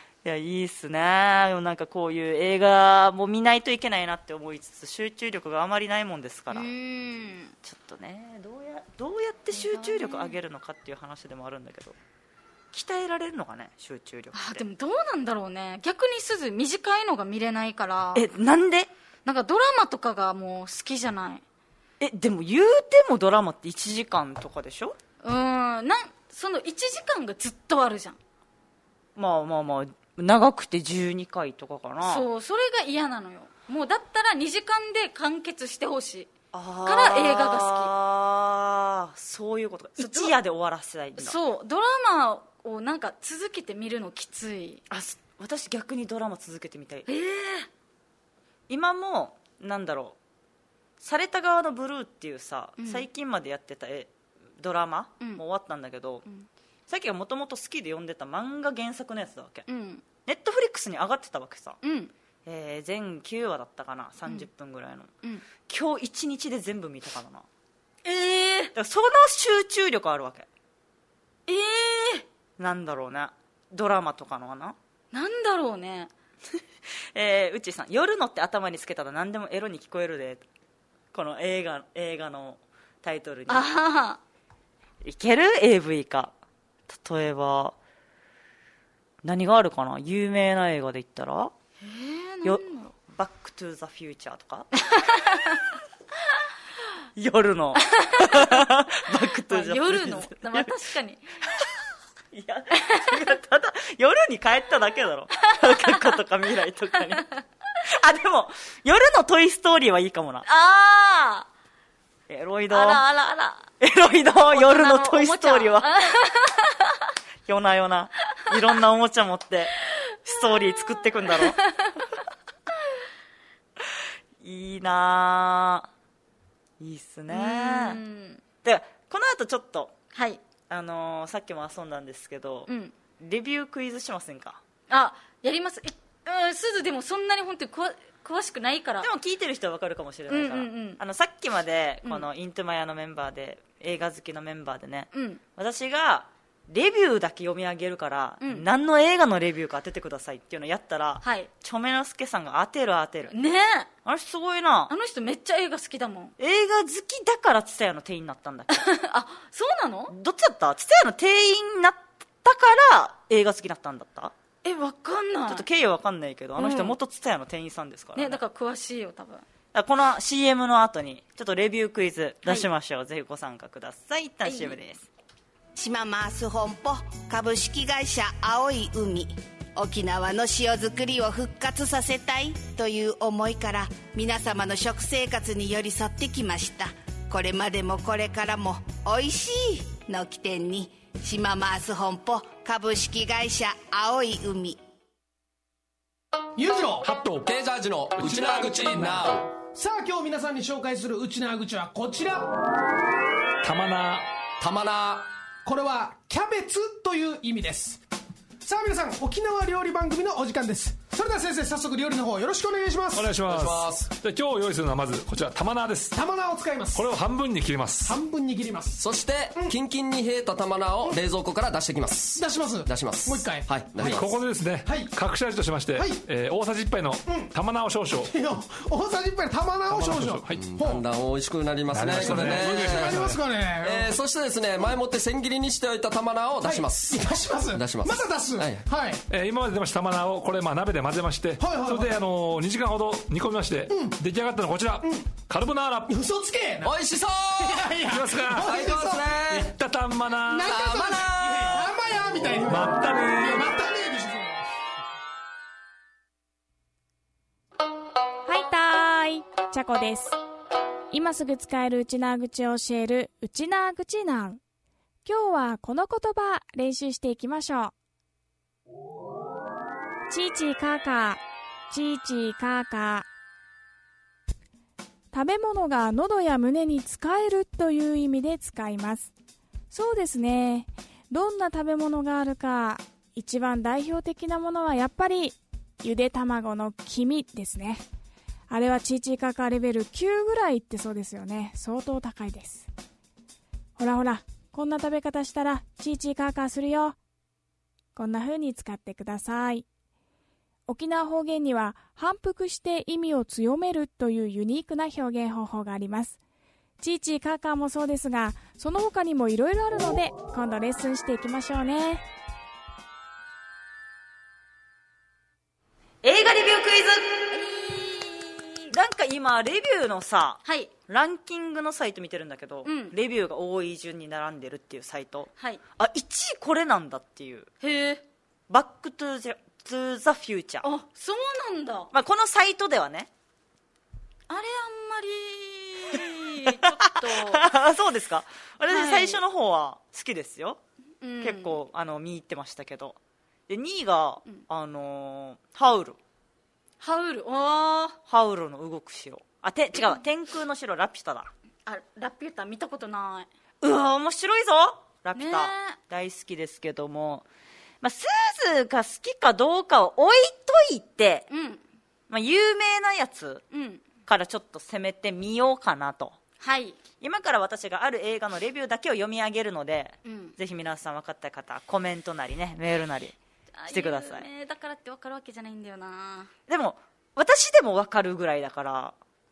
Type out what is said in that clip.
いやいいっすねでもなんかこういう映画も見ないといけないなって思いつつ集中力があまりないもんですから、うちょんっとねどうやどうやって集中力上げるのかっていう話でもあるんだけど鍛えられるのかね集中力あってでもどうなんだろうね逆にすず短いのが見れないからえなんでなんかドラマとかがもう好きじゃないえでも言うてもドラマって1時間とかでしょうんなんその1時間がずっとあるじゃんまあまあまあ長くて12回とかかなそうそれが嫌なのよもうだったら2時間で完結してほしいかから映画が好きああそういうことかそう一夜で終わらせたいんだそうドラマをなんか続けて見るのきついあす私逆にドラマ続けてみたいええ今もなんだろう「された側のブルー」っていうさ、うん最近までやってたえドラマ、うんもう終わったんだけど、んさっきがもともと好きで読んでた漫画原作のやつだわけうんネットフリックスに上がってたわけさ、うんえー全9話だったかな30分ぐらいの、うん今日1日で全部見たからなだかええらその集中力あるわけええなんだろうねドラマとかのはななんだろうねえー、うっちーさん夜のって頭につけたら何でもエロに聞こえるでこの映画映画のタイトルに ああいける AV か例えば何があるかな有名な映画で言ったらえー、よなんだろうバックトゥーザフューチャーとか 夜 のバックトまゥあーザフューチャー夜の、まあ、確かにいや違うただ夜に帰っただけだろ過去とか未来とか にあでも夜の「トイ・ストーリー」はいいかもなあエロいああらだあらあらエロいだ夜の「トイ・ストーリー」大人のは夜な夜ないろんなおもちゃ持ってストーリー作ってくんだろいいなぁいいっすおもちゃねうんでこの後ちょっとはいあのーさっきも遊んだんですけど、うんレビュークイズしませんかあやりますえうんすずでもそんなに本当に詳詳しくないからでも聞いてる人はわかるかもしれないから、うんうんうんあのさっきまでこのイントゥマヤのメンバーで、映画好きのメンバーでね、うん私がレビューだけ読み上げるから、うん何の映画のレビューか当ててくださいっていうのやったら、はいチョメノスケさんが当てる当てるねえあれすごいなあの人めっちゃ映画好きだもん 映画好きだからツタヤの店員になったんだっけあそうなのどっちだったツタヤの店員になったから映画好きになったんだったえわかんないちょっと経緯わかんないけどあの人うん元ツタヤの店員さんですからね,、ねだから詳しいよ多分あこの CM の後にちょっとレビュークイズ出しましょう、ぜひご参加ください一旦 CM です、島マース本舗株式会社青い海沖縄の塩作りを復活させたいという思いから皆様の食生活に寄り添ってきましたこれまでもこれからも「おいしい」の起点に島マース本舗株式会社青い海ゆずのハット経済ジのうちなぐちなさあ今日皆さんに紹介するうちなーぐちはこちらたまなたまなこれはキャベツという意味ですさあ皆さん沖縄料理番組のお時間ですそれでは先生早速料理の方よろしくお願いしますお願いしますお願いしますで今日用意するのはまずこちら玉菜です玉菜を使いますこれを半分に切ります半分に切りますそしてキンキンに冷えたたまなを冷蔵庫から出してきます出します出しますもう一回はい出しますここでですね、はい隠し味としまして、はいえー大さじ1杯の玉菜を少々、いや大さじ一杯の玉菜を少々はいほだんうだん美味しくなりますねなりましこたねれねどうでしょうありますかねえーそしてですね前もって千切りにしておいたたまなを出しますはい出します出しますまた出すははいいえー今まで出ました玉菜をこれまあ鍋で混ぜまして、はいはいはいそれで、あのー、2時間ほど煮込みまして、出来上がったのはこちら、カルボナーラい嘘つけ美味し そういやきますかお最高ですねったたま菜何回玉菜生やみたいにまいやまったねたねえでしょそれはいたーい、ちゃこです。今すぐ使えるうちなーぐちを教えるうちなーぐちなん。今日はこの言葉練習していきましょう。ちーちーかーかー、ちーちーかーかー。食べ物が喉や胸に使えるという意味で使います。そうですね。どんな食べ物があるか、一番代表的なものはやっぱり、ゆで卵の黄身ですね。あれはチーチーカーカーレベル9ぐらいいってそうですよね。相当高いです。ほらほら、こんな食べ方したらチーチーカーカーするよ。こんな風に使ってください。沖縄方言には反復して意味を強めるというユニークな表現方法があります。チーチーカーカーもそうですが、その他にもいろいろあるので、今度レッスンしていきましょうね。映画レビュークイズなんか今レビューのさはいランキングのサイト見てるんだけど、うんレビューが多い順に並んでるっていうサイトはいあ1位これなんだっていうへえバックトゥーザ・トゥザフューチャー、あそうなんだまあ、このサイトではねあれあんまりちょ っそうですか私、はい最初の方は好きですよ、と、うん結構あの見入ってましたけどで2位が、あのーハウルハウルおーハウルの動く城あて違うわ天空の城ラピュタだあラピュタ見たことないうわ面白いぞラピュタ、ねえ大好きですけども、まあ、スーズが好きかどうかを置いといて、うんまあ、有名なやつうんからちょっと攻めてみようかなとはい今から私がある映画のレビューだけを読み上げるので、うんぜひ皆さん分かった方コメントなりねメールなり してくださいあ有名だからって分かるわけじゃないんだよなでも私でも分かるぐらいだから